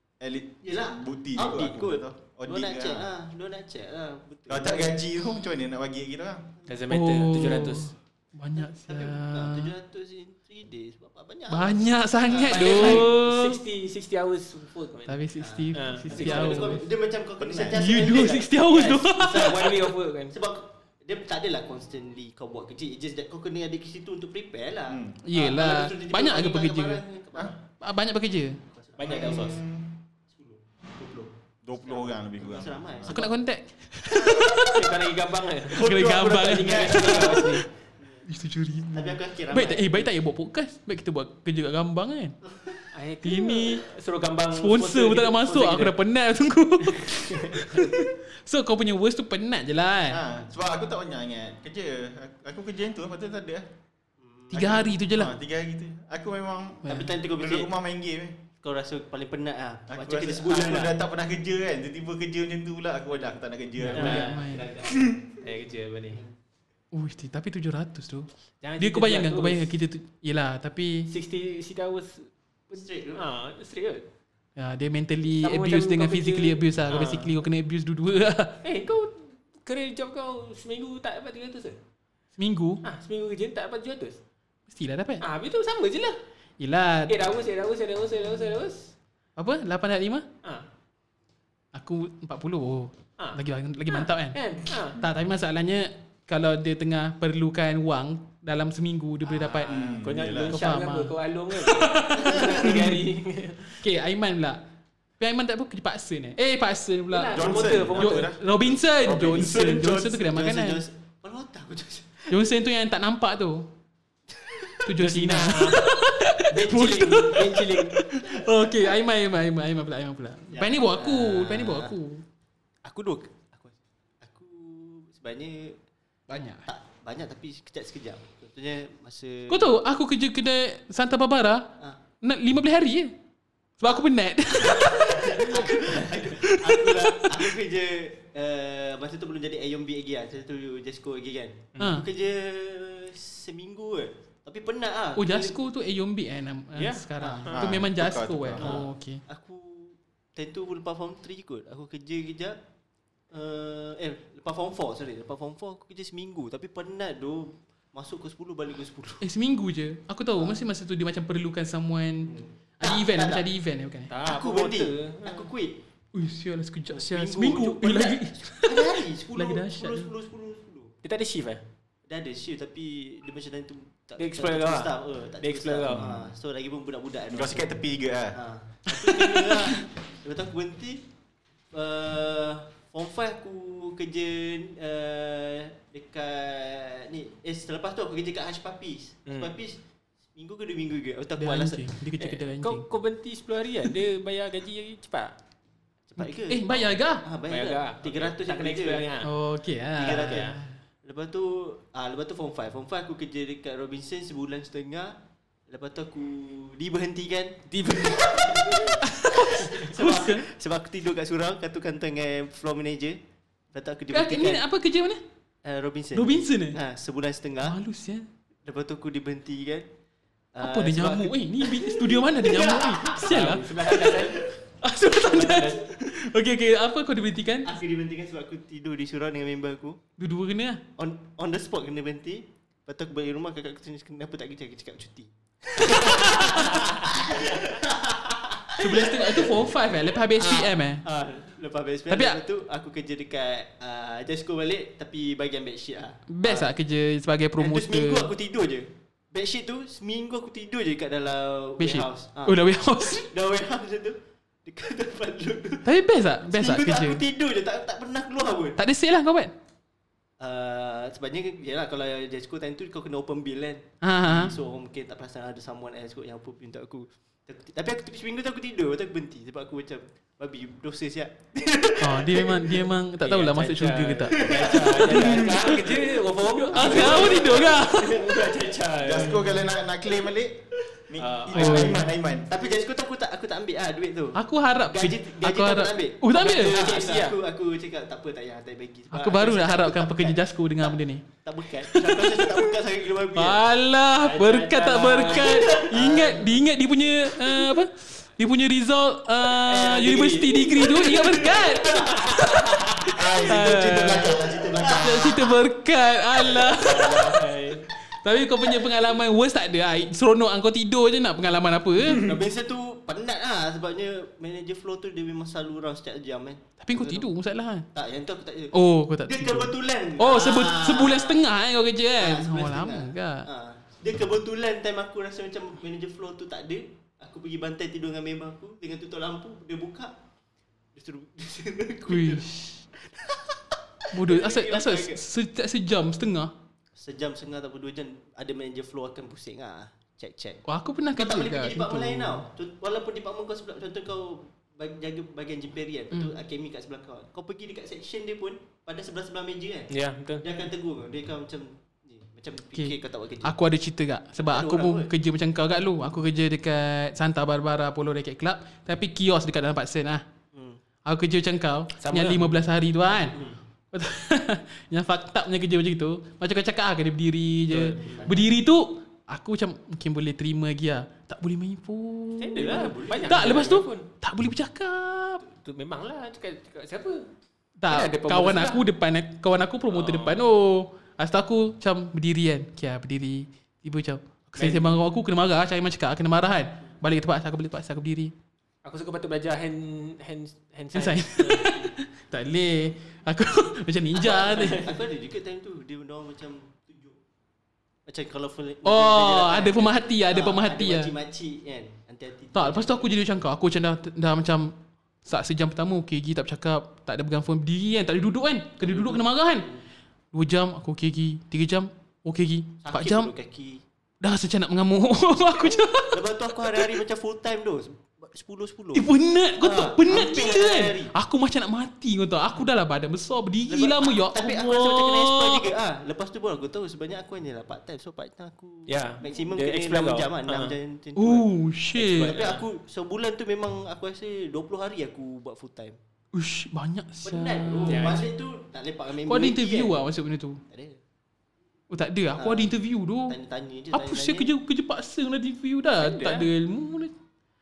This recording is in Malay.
Elite Yelah bukti je Audit aku kot tak tahu. Dia Audit nak ke, check ha. lah Dia nak check lah Betul Kalau tak gaji tu macam mana nak bagi lah? kita orang? Doesn't matter Oh. 700 Banyak Tapi budak sial 700 in 3 days Berapa banyak Banyak sangat But that's like doh 60 60 kan? hours full kan Tapi 60 Ah, 60 Dia- hours dia- dia macam kau kena sentiasa You do handle lah. 60 hours Yes. doh Sebab one way of work kan Sebab dia tak adalah constantly kau buat kerja It's just that kau kena ada ke situ untuk prepare lah Hmm. Ah, Yelah. kalau tiba-tiba Banyak kau ke datang pekerja? kemarin, kemarin. Ah, Banyak bekerja Banyak kan, dah outsource "Oh, 20 orang lebih kurang. Rasa ramai Aku nak contact Kau nak pergi gambang kan Kena gambar Tak ingat Itu curi Tapi aku akhir ramai eh? Baik tak, eh baik tak ya buat podcast Baik kita buat kerja kat Gambang kan I Ini suruh gambar Sponsor pun tak nak kita- masuk sponsor Aku kita. dah penat tunggu So kau punya worst tu penat je lah kan Ah, Ha, sebab aku tak banyak ingat kerja. Aku, aku kerja yang tu lepas tu tak ada. Tiga hari tu je lah. ah. Ha, lah tiga hari tu. Aku memang Tapi time tu kau duduk fikir rumah main game. eh. Kau rasa paling penat lah Aku Macam kena rasa sebulan aku lah dah tak pernah kerja kan. Tiba-tiba kerja macam tu pula aku dah aku tak nak kerja. Tak Aku boleh dah- main. Eh kerja apa ni Ui, ti- tapi 700 tu Jangan Dia kau bayangkan Kau 700. bayangkan kita tu Yelah tapi 60 60 hours Straight tu. Ah, straight kot ya, Dia mentally Sama abuse Dengan macam kau kerja- physically abuse lah Kau Ha. basically kau kena abuse dua-dua lah Eh kau kerja job kau seminggu tak dapat 300 ke? Seminggu Ah, seminggu kerja tak dapat 700. Mestilah dapat Ah, habis tu sama je lah. Yelah 8 hours, 8 hours, 8 hours, 8 hours, 8 hours. Apa? 8.5? Ah. Aku 40 oh. Ha. Lagi lagi mantap kan Kan? Ah. Tak tapi masalahnya Kalau dia tengah perlukan wang Dalam seminggu dia Ah. boleh dapat Kau nak Yelah. kau Kau syak faham, apa? ah. Kau alung kan? Tiga hari. Okay Aiman pula Tapi Aiman tak apa kerja paksa ni Eh paksa ni pula Yelah. Johnson. Promoter, promoter Jo- Promoter dah. lah. Robinson Robinson, Johnson Johnson Johnson, tu eh? kedai makanan Johnson, Kepala otak aku tu tu yang tak nampak tu Tu Josina Bench chilling. Bench chilling. Okay Aiman Aiman Aiman Aiman pula Aiman pula Ya. Lepas ni buat aku Lepas ni buat aku Aku dua Aku Aku Sebenarnya Banyak Tak banyak tapi sekejap-sekejap Contohnya masa Kau tahu aku kerja kedai Santa Barbara Ha. Ah. Nak 15 hari je Sebab aku penat aku lah aku kerja uh, masa tu belum jadi AMB lagi lah. Masa tu Jasko lagi kan. Ha. Aku kerja seminggu je. Tapi penat ah. Oh Jasko tu Ayombi eh nam, Ya. yeah. sekarang. Ah. Tu Ah, memang tukar, Jasko tukar. eh. Oh okey. Aku time tu lepas form 3 kot. Aku kerja kejap. Uh, eh lepas form 4 sorry. Lepas form 4 aku kerja seminggu tapi penat tu. Masuk ke 10 balik ke 10. Eh seminggu je. Aku tahu mesti masa tu dia macam perlukan someone ada event lah, Hmm. tak, macam tak. ada event eh bukan eh. Tak, aku berhenti. promoter. Aku quit. Ui sial sekejap sial Seminggu, seminggu eh, lagi. Ada hari 10 Lagi 10 dahsyat tu. 10 10 10. Dia tak ada shift eh? Dah ada shift tapi dia macam time tu tak Dia explore tak kau cukup lah. staff, eh, tak Dia cukup explore lah. staff. kau. Ha, so lagi pun budak-budak tu. Kau sikat tepi ke ah. Ha. Aku kena lah. Lepas tu aku berhenti uh, form 5 aku kerja uh, dekat ni eh selepas tu aku kerja kat Hash Puppies. Hmm. Hmm. Papis minggu ke dua minggu ke. Aku tak Dia puas anjing. alasan. Dia kerja kedai anjing. Eh, Kau kau berhenti 10 hari kan? Dia bayar gaji cepat. Cepat ke? Eh bayar ke? ha, Bayar bayar ke? tak? 300 aku tak kena kerja. explain ah. Oh okey Tiga ah. ratus. lah kan? Lepas tu ah lepas tu form 5. Form 5 aku kerja dekat Robinson sebulan setengah. Lepas tu aku diberhentikan. Tiba sebab, sebab aku tidur kat surau katu-katu dengan floor manager. Lepas tu aku Kau- Eh, Ni diberhentikan apa kerja mana? uh, Robinson. Robinson eh. Ha, sebulan setengah. Malu sial. Lepas tu aku diberhentikan. ya. Ah, Apa ada sebab Ya. nyamuk eh? Ni bi- studio mana ada nyamuk eh? Sial lah. Sebelah kanan kan? Ah, Surat tandas. Okey okey apa kau diberhentikan? Aku, aku diberhentikan sebab aku tidur di surau dengan member aku. Dua-dua kena lah. On on the spot kena berhenti. Lepas tu aku balik rumah kakak aku tanya kenapa tak kerja aku cakap cuti. Sebelah setengah tu 4-5 eh. Lepas habis PM eh. Ah, lepas basement Tapi- tapi lepas tu aku kerja dekat uh, Jasko balik tapi bahagian bedsheet ah. Best lah kerja sebagai promoter. Promoter. tu seminggu aku tidur je. Bedsheet tu seminggu aku tidur je kat dalam Bedsheet. warehouse. Ah. Oh dah warehouse. Dalam warehouse macam tu. Dekat tempat duduk tu. Tapi best tak? Best tak Seminggu tak kerja? aku tidur je tak tak pernah keluar pun. Tak ada sale lah kau buat? Uh, sebabnya yalah kalau Jasko time tu kau kena open bill kan. Ha ha. ha. So orang mungkin tak perasan ada someone else kot yang apa untuk aku. Aku ti- Tapi aku tu- seminggu tu aku tidur, lepas tu aku berhenti sebab aku macam babi dosa siap. Oh, dia memang dia memang tak tahulah masuk syurga ke tak. Sekarang kerja work from home. Ah, sekarang pun tidur ke? Jasko kalau nak nak claim balik ni Ah, Iman Iman Iman. Tapi Jasko tu aku tak aku tak ambil ah duit tu. Aku harap Gaji, gaji aku kau harap. tak ambil Oh, tak ambil. Aku, Ah, siap. aku, aku cakap tak apa tak payah tak bagi Sebab Aku baru rasa nak tak- harapkan tak pekerja bekat. Jasko dengan benda ni. Tak bekat Aku rasa tak bekat sangat gila babi kan. Alah, berkat tak berkat. Ingat diingat dia punya uh, apa? Dia punya result uh, Eh, university degree tu ingat berkat. Ah, itu cerita belakang, lah, cerita belakang. Cerita berkat. Alah. Tapi kau punya pengalaman worst tak ada lah. Seronok lah. kau tidur je nak pengalaman apa eh? Biasa tu penat lah Sebabnya manager flow tu Dia memang selalu round setiap jam kan Tapi kau tidur masalah. Tak yang tu aku tak ada Oh kau tak Dia tidur. kebetulan Oh Ah, sebu- sebulan setengah eh kau kerja kan. ah, sebulan oh setengah. lama kak. Ah, Dia kebetulan time aku rasa macam Manager flow tu tak ada Aku pergi bantai tidur dengan member aku Dengan tutup lampu Dia buka Dia suruh Dia suruh aku tidur. Kuish. Bodoh asal asal se- setiap sejam setengah. Sejam setengah ataupun dua jam Ada manager flow akan pusing lah check check. Oh, aku pernah Kau kerja tak boleh pergi kat department lain situ. tau. Tu- Walaupun department kau sebelah contoh kau bag- jaga bahagian jemperi kan. Tu Hmm. akademi kat sebelah kau. Kau pergi dekat section dia pun pada sebelah-sebelah meja kan. Ya, betul. Dia akan tegur kau. Dia akan macam ni, macam fikir kau tak buat kerja. Aku ada cerita kak Sebab Ada aku orang pun kot. kerja macam kau kat lu Aku kerja dekat Santa Barbara Polo Racket Club Tapi kios dekat dalam Paksen lah Aku kerja macam kau Hmm. Sama Yang lah. Hmm. 15 hari tu kan Yang fucked up punya kerja macam tu Macam kau cakap lah Kena berdiri je Berdiri tu Aku macam Mungkin boleh terima lagi lah Tak boleh main phone Standard lah. Banyak Tak yang lepas tu main phone. Tak boleh bercakap Tu memanglah cakap, cakap siapa? tak, Kan ada promoter kawan sebelah. aku depan kawan aku promoter depan. Oh. Lepas tu aku macam berdiri kan. Okay, lah, berdiri. Tiba macam aku saya sembang dengan aku kena marah, saya memang cakap kena marah kan. Balik ke tempat asal aku balik tempat asal aku berdiri. Aku suka patut belajar hand hand hand Hand sign. sign. tak boleh. Aku macam ninja ni. Aku ada juga time tu dia orang macam tunjuk macam kalau phone Oh, ada pemerhati ada pemerhati ah. kan? Ada makcik-makcik kan. Hati-hati. Tak, lepas tu aku jadi macam kau. Aku macam dah, dah macam saat sejam pertama okey gigi tak bercakap, tak ada pegang phone berdiri kan, tak ada duduk kan. Kena duduk kena marah kan. Dua jam aku okey gigi, tiga jam okey gigi, empat Sakit jam perut kaki. dah rasa macam nak mengamuk. aku macam Lepas tu aku hari-hari macam full time tu. 10 10. Eh penat kau tahu Ah, penat hampir gila kan. hari-hari. Aku macam nak mati kau tahu. Aku dah lah badan besar berdiri lama ya. Tapi aku Allah. rasa macam kena explore juga ah. Lepas tu baru aku tahu sebenarnya aku hanya lah part time. So part time aku Ya. maksimum Dia explore kena 6 kau. jam ah, 6 Ha. jam macam tu. lah. Oh shit. Tapi aku sebulan tu memang aku rasa 20 hari aku buat full time. Ush banyak sial. Penat tu. Ya. Balik tu tak lepak dengan member. Kau ada lagi interview kan. ah masa benda tu? Tak ada. Oh tak ada. Aku Ah. ada interview tu. Tanya-tanya je. eh. Apa tanya-tanya. sih kerja kerja paksa kena interview dah. Standard, Tak ada ilmu ni.